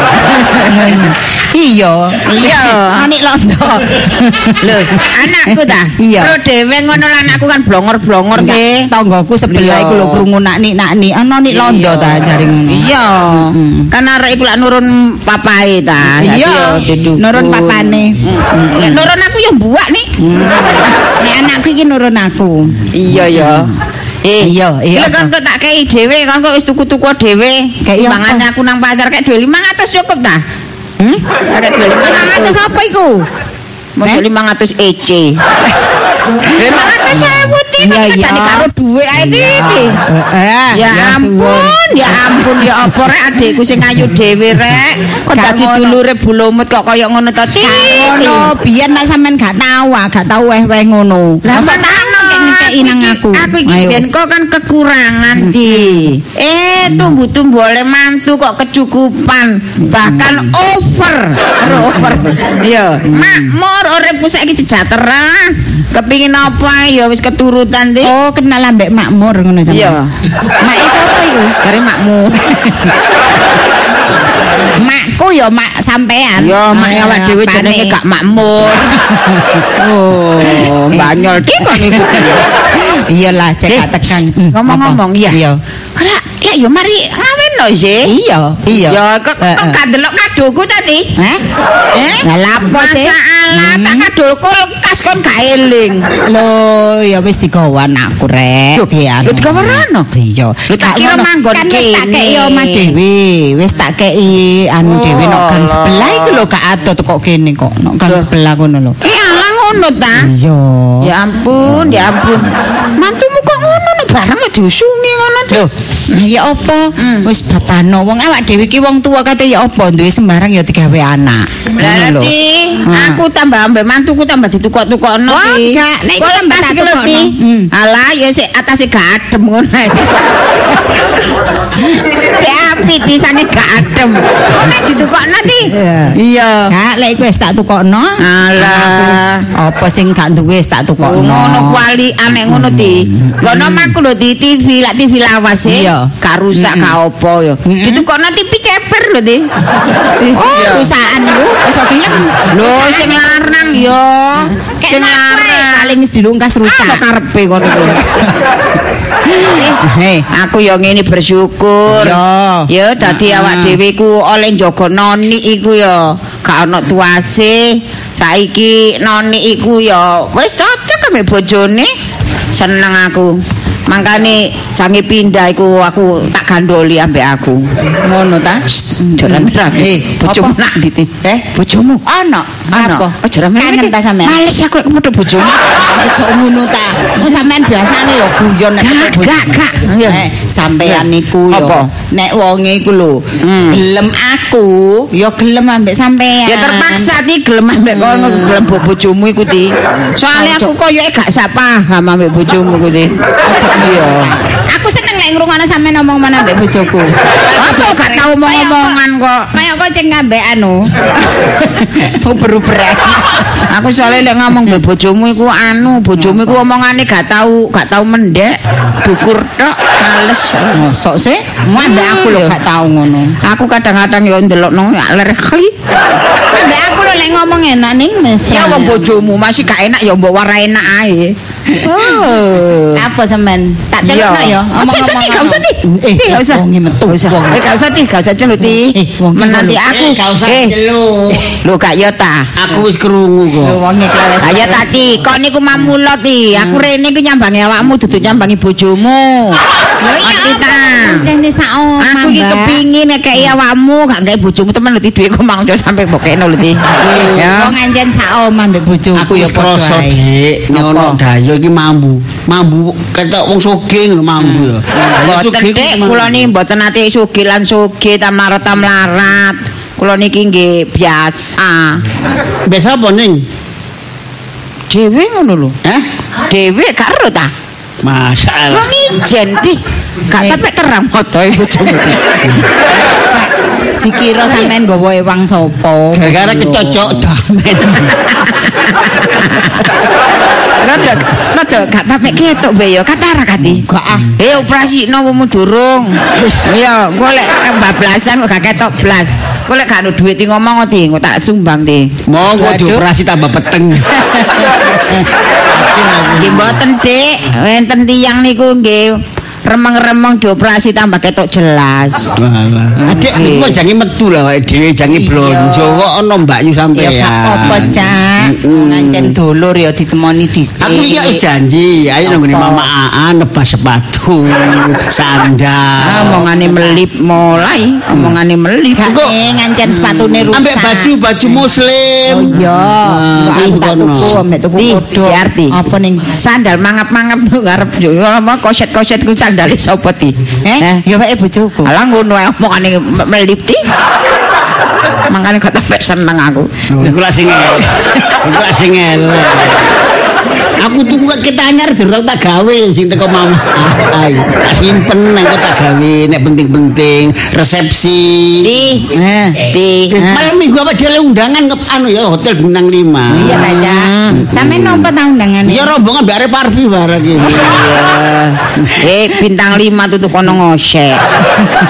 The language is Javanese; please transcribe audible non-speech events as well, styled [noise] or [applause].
Ngono. Iya. Iya. Noni londo. Lho, anakku ta. Iya. Pro dhewe ngono lan aku kan blongor-blongor sih. Tanggoku sebelah Iya. iku lho krungu nak nik nak nik. Ana nik londo Iya. ta jare ngono. Iya. Kan arek iku lak nurun papahe ta. Dadi Iya. yo didukun. Nurun papane. Lek Nurun aku yo mbuak nih. Nek anakku iki nurun aku. Iya ya. Eh, Iya, iya, Lek kon kok tak kei dhewe, kon kok wis tuku-tuku dhewe. Kei apa? Mangane aku nang pasar kek 2500 cukup ta? Hmm? Kek 2500 Atus apa iku? Mau 500 [laughs] EC. 500 sewu ti Iya, tak iya. kedani karo dhuwit ae ti. ti. Heeh. Ya ampun, ya ampun ya apa rek adekku sing ayu dhewe rek. Kok Gak dadi ngono. dulure bulumut kok kaya ngono to ti. Ngono, biyen nek sampean gak tau ah, gak tau weh-weh ngono. Lah Masa tano kek ngekeki nang aku. Aku iki Ayo. Hmm. ben kok kan kekurangan ti. Eh tumbuh-tumbuh oleh mantu kok kecukupan, Hmm. bahkan over. Ora over. Iya. Hmm. Makmur uripku saiki sejahtera. Kepingin apa ya wis keturutan ti. Oh, kenal ambek makmur ngono Iya. sampean. Mak sapa iku? Kare makmu. [laughs] Makku ya mak sampean. Oh, iya, Yo Iya, mak ya, Ah, awak dhewe Bapane. jenenge gak makmur. [laughs] Eh. Oh, banyol ti kon iku. Iyalah cek gak tekan. Hmm, Eh. Ngomong-ngomong apa? ya. Iya. Ora, ya yo mari ngawe no sih. Iya, iya. Ya kok kok Heeh. gak delok kadoku tadi. Heh? Eh? Lah lha apa sih? Hmm. Masalah tak kado kulkas kon gak eling. Lho, ya wis digawan aku rek. Lho, lho, digawa rano? Iya. Lho, tak kira ngono. manggon kan wis tak kene. Oh, kei omah dhewe. Wis tak kei anu dhewe nok gang alah. sebelah iku lho gak atuh kok kene kok. Nok gang sebelah kono lho. Eh ala ngono ta. Iya. Ya ampun, ya ampun. Mantumu kok ngono nek barang diusungi ngono Lho, nah ya apa? Hmm. Wis babano wong awak dhewe ki wong tua kate ya apa duwe sembarang ya digawe anak. Lah Ngono lho. Lati, Ah. aku tambah ambek mantuku tambah ditukok-tukokno Oh, Ti. enggak. Nek iku Kok tambah tas tak iki lho, tukokno. Ti. Hmm. Alah ya sik atase gak adem [laughs] ngono ae. Sik api tisane gak adem. Kok nek ditukokno Ti? Iya. Kak, lek iku wis tak tukokno. Alah. Apa sing gak duwe wis tak tukokno. Oh, ngono kuali aneh ngono ti ngono maku lho di TV lak TV lawas e Iya. gak rusak gak apa ya gitu kok nanti TV ceper lho ti Oh, perusahaan iku iso gelem. lho sing larang yo sing larang Paling wis apa dilungkas rusak. karepe kono kuwi Hei. aku yo ngene bersyukur Yo. yo dadi awak dhewe ku oleh njogo noni iku yo gak ono tuase saiki noni iku yo wis cocok ambek bojone seneng aku mangkane jange pindah iku aku tak gandoli ambek aku Ngono ta? jalan Eh, rame bojomu apa? nak dite Eh, bojomu Ono. Ono. Apa? Ojo rame-rame Kangen iki. ta sampean? males aku lek metu bojomu Ojo ngono ta. Wong Sampean biasane ya guyon nek Gak, ketemu. gak, gak. Iya. Eh, sampean niku Apa? Hmm. ya nek wonge iku lho gelem aku ya gelem ambek sampean. Ya terpaksa ti gelem ambek kono Hmm. gelem mbok bojomu iku ti. Soale aku koyoke gak sak paham ambek bojomu iku ti. Iya. Aku seneng lek ngrungokno sampean ngomong mana ambek bojoku. Apa gak tau mau ngomongan kok. Kayak kok ceng ambek [laughs] anu. Uber-uberan. Aku soalnya lek ngomong mbek bojomu iku anu, bojomu iku omongane gak tau gak tau mendek, dukur tok, males. Mosok sih, mau ambek aku lho gak tau ngono. Aku kadang-kadang yo ndelokno ya lerhi. Ambek aku lho lek ngomong enak ning mesra. Ya wong bojomu masih gak enak ya mbok wara enak ae. Oh. Apa sampean? Tak celokno ya. Iya. Ojo ti gak usah ti. Eh, Ti gak usah. wonge metu. Wong. Eh gak usah ti, gak usah celuti. Eh, wong iki Menanti lho. aku. Eh, gak usah Eh, celuk. Lho gak yo ta. Aku wis krungu kok. Lho, Wonge celewes. Ayo tati, kok niku mamulot ti. Aku rene ku nyambangi awakmu dudu nyambangi bojomu. Lho iya ta. Cene sak omah. Aku iki kepingin ngekeki awakmu, gak ngekeki bojomu temen lho ti dhuwitku mang jo sampe bokekno lho ti. Wong Ya. anjen sak omah mbek bojoku Aku ya ya krasa ae. dik, nek ono dayo iki mambu. Mambu ketok wong sugih ngono mambu ya. Dayo Mboten sugih dik, kula niki mboten nate sugih lan sugih tamarat tamlarat. Kula niki nggih biasa. Mbes apa ning? Dewi ngono lho. Hah? Dewi karo ta? Wong Masalah. ijen ti. Gak tepek terang mata ibu Dikira sampean nggawa ewang sapa. Gara-gara kecocok damen. Rada rada gak tepek ketok be yo katara kati. Enggak ah. Eh operasi nopo durung. Iya, engko lek kebablasan kok gak ketok blas. Engko lek gak ono duit ti ngomong ti, engko tak sumbang ti. Monggo Waduh. dioperasi tambah peteng. Nggih mboten, Dik. Enten tiyang niku nggih remeng-remeng dioperasi tambah ketok jelas. Walah. Adik Nggih. niku jange metu lah awake dhewe jange blonjo kok ono mbakyu Ya sampean. Iya, gak apa, Hmm. Cak. Mm-mm. Wong anjen dulur ya ditemoni dhisik. Aku iki wis janji, ayo nang nggone Mama Aan nebas sepatu, Ah, sandal. omongane melip mulai, Mm. omongane melip. Gak Engko- eh, ngancen sepatune rusak. Ambek baju baju muslim. Oh iya, Ah, aku tak bukan. tuku ambek tuku Di, kodho. diarti. Apa ning? Sandal mangap-mangap [laughs] nduk arep yo apa koset-koset ku sandale sapa ti? Eh, ya wae bojoku. Alah ngono ae omongane me- melip [laughs] ti. Mangkane gak tepek seneng aku. Lho, Iku lak sing elek. Iku lak sing elek. Aku tuku kok kita anyar durung tak gawe sing teko mama. Ayo, tak simpen nang kok tak gawe nek penting-penting resepsi. Di, Eh. di. Malam minggu apa dia oleh undangan ke anu ya hotel Bintang 5. Iya ta, Cak. Sampeyan nompo ta undangane? Ya rombongan bare Parvi bareng iki. Eh, bintang 5 tuh tuh kono ngosek.